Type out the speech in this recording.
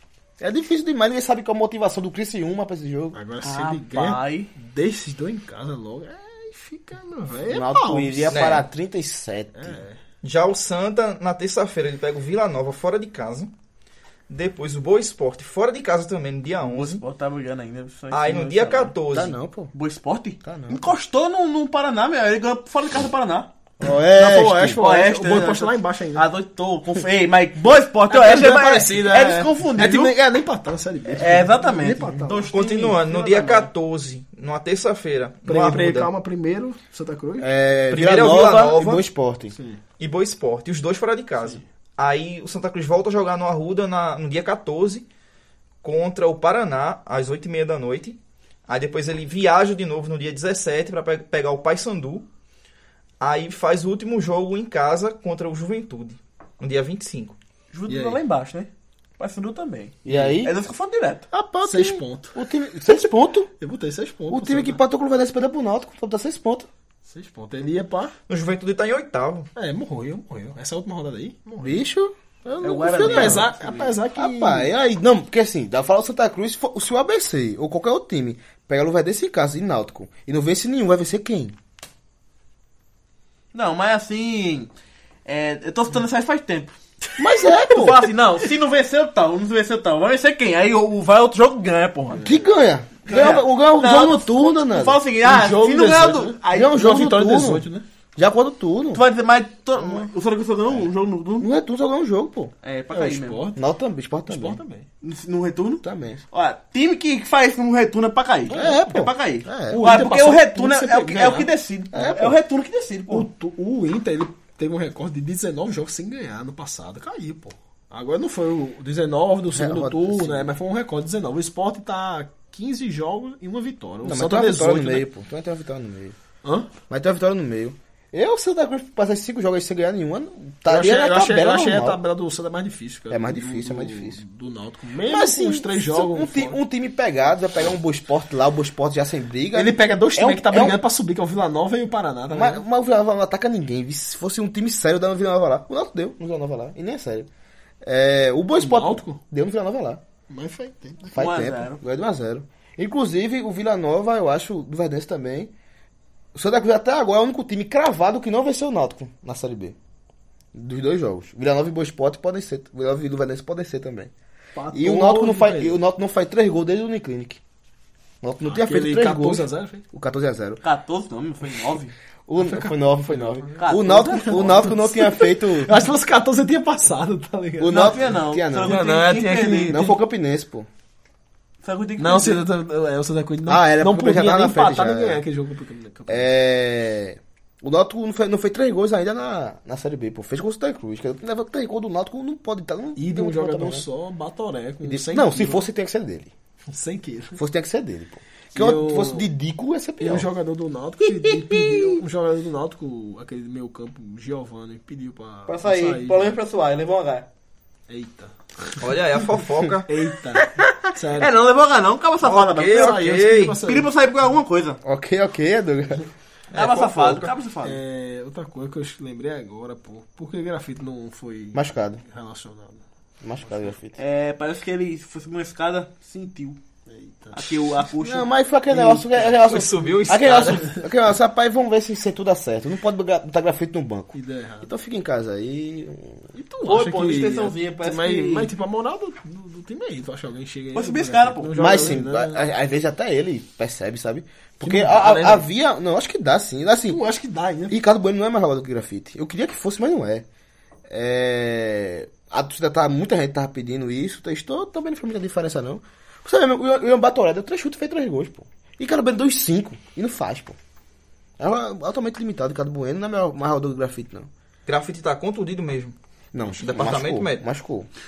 É difícil demais, ninguém sabe qual a motivação do Criciúma pra esse jogo. Agora se ele ganha Rapaz. desses dois em casa logo, é, fica, meu velho. O é Náutico pau. iria né? para 37. Já o Santa, na terça-feira, ele pega o Vila Nova fora de casa. Depois o Boa Esporte fora de casa também, no dia O 11. esporte tá brigando ainda. só em Aí cima no do dia Ceará. 14. Tá não, pô. Boa Esporte? Tá não. Encostou no, no Paraná, meu. Ele ganhou fora de casa do Paraná. Oeste. Pô, Oeste, pô, Oeste, Oeste, o boi né? posto lá embaixo ainda. Ah, tô, tô conf... Ei, mas Boa Esporte, eu bem acho É parecido, é, é desconfundível. É, time- tá. é nem empatado, série B. É, exatamente. Nem empatado. Dois times, tá. Continuando, no dia exatamente. 14, numa terça-feira, no Peraí, peraí, Arruda calma, primeiro, Santa Cruz. É, Vila Primeiro é o Vila Nova, Nova. e Boa Esporte. e Boa Esporte, os dois fora de casa. Aí o Santa Cruz volta a jogar no Arruda na- no dia 14 contra o Paraná, às 8h30 da noite. Aí depois ele viaja de novo no dia 17 para pegar o Paysandu. Aí faz o último jogo em casa contra o Juventude, no dia 25. E Juventude aí? tá lá embaixo, né? Paysandu também. E aí? É desconfundo direto. Ah, pô, Seis time- pontos. O time, seis pontos. né? Eu botei seis pontos. O pro time Santa. que um empatou com o Luverdense perdeu pro Náutico, então tá seis pontos. Seis pontos. Ele ia pra... O Juventude tá em oitavo. É, morreu, morreu. Essa última rodada aí, morreu. Bicho, eu não Guarani, confio não. Apesar- apesar que... Rapaz, aí, não, porque assim, dá pra falar o Santa Cruz, se, for- se o ABC ou qualquer outro time pegar o Luverdense em casa e Náutico e não vence nenhum, vai vencer quem? Não, mas assim. é, eu tô citando isso aí faz tempo. Mas é, Tu pô. fala assim, não, se não venceu tal, não venceu tal, vai vencer quem? Aí o, o vai outro jogo ganha, porra. Que ganha? Ganha, o ganha o Não, jogo tu- no turno, né? Tu fala o seguinte, ah, se não ganhar do. Aí Aí é um jogo Não, vitória no turno. 18, né? Já quando turno. tu vai dizer, mas to- é. o Santa Cruz só ganhou um jogo no turno? Não é turno, só ganha um jogo, pô. É, pra É, o cair mesmo. Sport. Náutico também, Sport O também. Sport também. No retorno? Também. Ó, time que faz um retorno é pra cair. É, pô. É pra cair. É. Ó, porque o Inter retorno passou é, é o que, é o que ganhar. decide. É, É, pô. o retorno que decide, O, pô. tu- o Inter, ele teve um recorde de 19 jogos sem ganhar no passado. Caiu, pô. Agora não foi o 19 do segundo roda- turno, sim. né? Mas foi um recorde 19. O Sport tá 15 jogos e uma vitória. O Não, mas tem Santa uma vitória 18, no né? meio, pô. Tu vai ter uma vitória no meio. Hã? Mas tem uma vitória no meio. Eu, se o Santa Cruz passar cinco jogos aí sem ganhar nenhuma, Eu achei, estaria eu Tá na achei- eu tabela achei a normal. tabela do Santa mais difícil, cara. É mais Do- difícil, é mais do- difícil. Do Náutico. Mesmo Mas assim, com os três se jogos. Um, ti- fora. um time pegado, vai pegar um Boa Esporte lá, o Boa Esporte já sem briga. Ele pega dois É times um- que tá é um- brigando pra subir, que é o Vila Nova e o Paraná, tá Mas, ligado? mas o Vila Nova não ataca ninguém. viu? Se fosse um time sério, dava no Vila Nova lá. O Náutico deu no Vila Nova lá. E nem é sério. É, o Boa Esporte Náutico? deu no Vila Nova lá. Mas foi tempo, né? Faz 1 a tempo. 0. Ganhou de 1x0. Inclusive, o Vila Nova, eu acho, do Verdense também. O Santa Cruz até agora é o único time cravado que não venceu o Náutico na Série B. Dos dois jogos. Vila Nova e Boa Esporte podem ser. Vila Nova e Luverdense podem ser também. E o Náutico não faz, e o Náutico não faz três gols desde o Uniclinic. O Náutico não tinha feito Aquele três 14 a gols. 0 fez? O 14 a 0. 14 não, meu, foi 9. O, foi 9, foi 9. 14. O Náutico, o Náutico não tinha feito. Eu acho que fosse 14 eu tinha passado, tá ligado? O Não, Náutico tinha não. é Tinha não. Santa Cruz Não, tem não, que tinha perder. aquele- Não foi o Campinense, pô. Santa Cruz tem que Não, o perder. Santa, é, o Santa Cruz não, Ah, era não porque já podia tava nem na frente, empatar já, nem ganhar é. aquele jogo. pro Campeonato. É. O Náutico não fez, não fez três gols ainda na, na Série B, pô. Fez gol do Santa Cruz. Que leva três gols do Náutico, não pode estar. Não, E de tem um muito jogador problema, né? só, Batoré, com E de- 100 Não, se quilos. fosse, tem que ser dele. 100 quilos. Se fosse, tem que ser dele, pô. Se E eu o- fosse Didico, ia ser E pior. um jogador do Náutico que ele pediu, um jogador do Náutico, aquele meio campo, Giovanni, pediu pra, Pra sair, problema pessoal, levou um H. Eita, Olha aí a fofoca. eita. Sério. É, não levou H não, acaba safada, não. Ok, saiu, esse pediu pra ok. sair. Pediu pra sair por alguma coisa. É, Ok, ok, Edu. Acaba fofoca. safado, acaba safado. É, outra coisa que eu lembrei agora, pô. Por que o grafite não foi Machucado. relacionado? Machucado, grafite. É, parece que ele foi subir uma escada, sentiu. Eita. Aqui o a coxa. Não, mas foi aquele negócio. Aquele negócio, Foi subir o aquele escada. negócio, aquele negócio, rapaz, vamos ver se isso tudo dá certo. Não pode gra- botar grafite no banco. Que ideia errada. Então fica em casa aí. E tu Pô, acha pô, que... é, extensãozinha, parece mas, que- mas, tipo, a moral do, do, do time é aí, tu acha que alguém chega aí... Pode subir não esse cara, pô. joga, Mas sim, né? a- a- às vezes até ele percebe, sabe? Porque não a- dá, a- né, havia. Não, acho que dá sim. Assim, Eu acho que dá, né? Ricardo Bueno não é mais jogador que grafite. Eu queria que fosse, mas não é. É, A torcida tá. Muita gente tava pedindo isso. tá, Testou, também não fez muita diferença, não. Você vê, o Ian- o Ian Batoré deu três chutes e fez três gols, pô. E Ricardo Bueno deu os cinco. E não faz, pô. É um- altamente limitado. Ricardo Bueno não é maior- mais jogador que grafite, não. Grafite tá contundido mesmo. Não, machucou, departamento médico. Machucou.